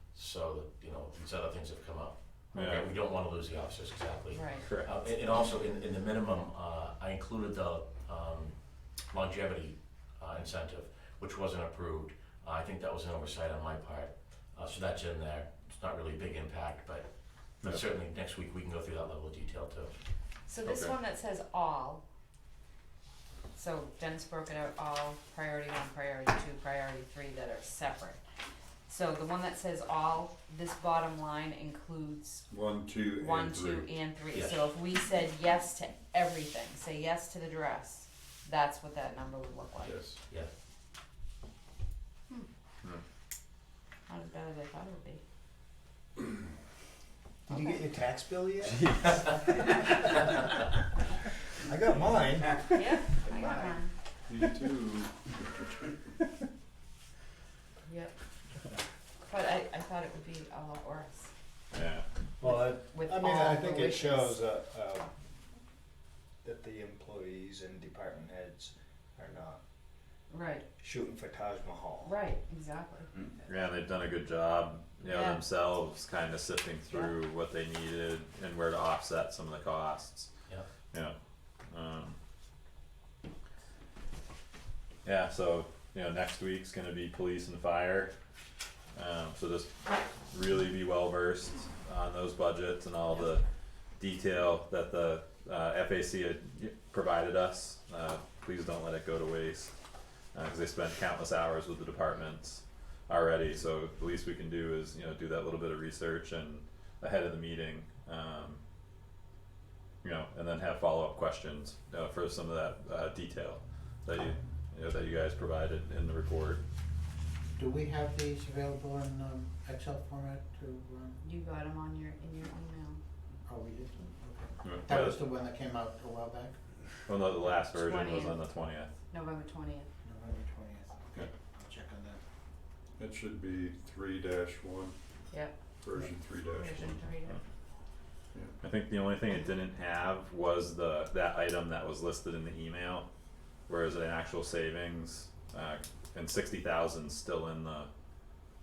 so, you know, these other things have come up. Yeah. We don't wanna lose the officers, exactly. Right. Correct. Uh, and, and also in, in the minimum, uh, I included the, um, longevity, uh, incentive, which wasn't approved. Uh, I think that was an oversight on my part, uh, so that's in there, it's not really a big impact, but, but Yeah. certainly next week we can go through that level of detail too. So this Okay. one that says all. So Dennis broke it out all priority one, priority two, priority three that are separate. So the one that says all, this bottom line includes One, two, and one, three. two, and three. Yes. So if we said yes to everything, say yes to the dress, that's what that number would look like. Yes. Yeah, Not as bad as I thought it would be. Did you get your tax bill yet? I got mine. Yeah, I got one. You too. Yep. But I, I thought it would be all or us Yeah. Well, I, with I all mean, I the think it wishes. shows that, uh, that the employees and department heads are not Right, shooting for Taj Mahal. right, exactly. Yeah, they've done a good job, you know, Yeah. themselves kind of sifting through what they needed and where to offset some of the costs. yeah. Yeah. Um, yeah, so, you know, next week's gonna be police and fire. Um, so just really be well versed on those budgets and all the detail that the uh, FAC had provided us. Uh, please don't let it go to waste, Uh 'cause cause they spent countless hours with the departments already, so the least we can do is, you know, do that little bit of research and ahead of the meeting, um, you know, and then have follow-up questions, uh, for some of that, uh, detail that you, you know, that you guys provided in the report. Do we have these available in um, Excel format to, um, You got them on your, in your email. oh, we did, okay. Yeah, That was the one that came out a while back, Uh, Well, no, the last version was on the twentieth. November twentieth. November twentieth. Okay, I'll check on that. That should be three dash one, Yep. version three dash one. I think the only thing it didn't have was the, that item that was listed in the email, whereas an actual savings, uh, and sixty thousand still in the